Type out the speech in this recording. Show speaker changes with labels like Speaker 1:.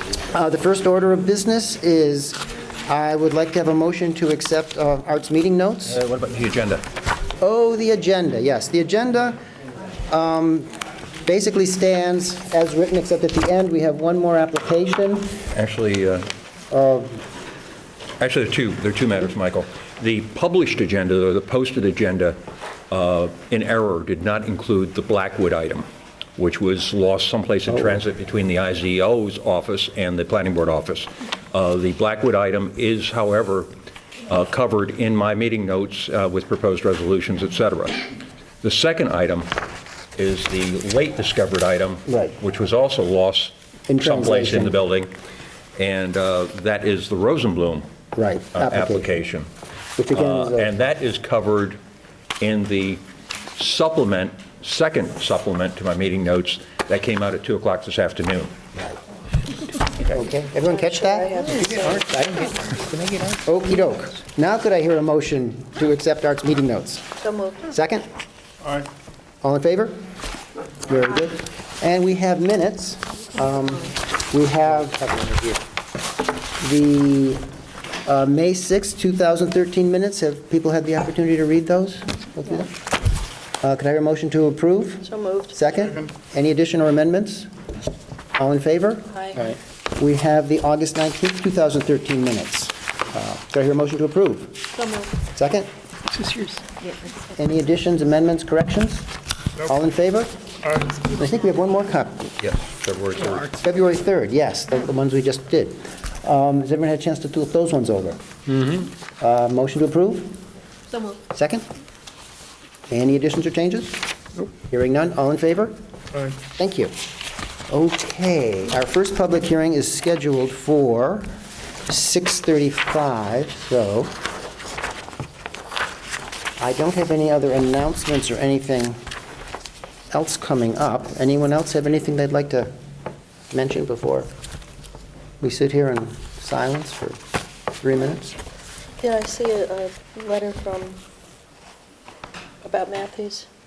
Speaker 1: Uh, The first order of business is, I would like to have a motion to accept uh, Art's meeting notes.
Speaker 2: Uh, What about the agenda?
Speaker 1: Oh, the agenda, yes. The agenda um, basically stands as written, except at the end, we have one more application.
Speaker 2: Actually, uh, actually, there are two, there are two matters, Michael. The published agenda, or the posted agenda, uh, in error, did not include the Blackwood item, which was lost someplace in transit between the IZO's office and the planning board office. Uh, The Blackwood item is, however, uh, covered in my meeting notes uh, with proposed resolutions, et cetera. The second item is the late discovered item.
Speaker 1: Right.
Speaker 2: Which was also lost
Speaker 1: In
Speaker 2: someplace
Speaker 1: translation.
Speaker 2: in the building, and uh, that is the Rosenblum.
Speaker 1: Right,
Speaker 2: uh,
Speaker 1: application.
Speaker 2: Application.
Speaker 1: Which again is
Speaker 2: Uh,
Speaker 1: a-
Speaker 2: And that is covered in the supplement, second supplement to my meeting notes that came out at 2 o'clock this afternoon.
Speaker 1: Okay, everyone catch that? Okey doke. Now could I hear a motion to accept Art's meeting notes?
Speaker 3: So moved.
Speaker 1: Second? All right. All in favor? Very good. And we have minutes. Um, We have the uh, May sixth, two 2013 minutes. Have people had the opportunity to read those? Go through them? Uh, Could I hear a motion to approve?
Speaker 3: So moved.
Speaker 1: Second? Any additional amendments? All in favor?
Speaker 3: Aye.
Speaker 1: We have the August 19th, 2013 minutes. Uh, Could I hear a motion to approve?
Speaker 3: So moved.
Speaker 1: Second? Any additions, amendments, corrections? All in favor? I think we have one more copy.
Speaker 2: Yes, February 3rd.
Speaker 1: February 3rd, yes, the the ones we just did. Um, Has everyone had a chance to look those ones over? Mm-hmm. Motion to approve?
Speaker 3: So moved.
Speaker 1: Second? Any additions or changes? Hearing none, all in favor? Thank you. Okay, our first public hearing is scheduled for 6:35, so I don't have any other announcements or anything else coming up. Anyone else have anything they'd like to mention before we sit here in silence for three minutes?
Speaker 3: Did I see a, a letter from, about Matthews?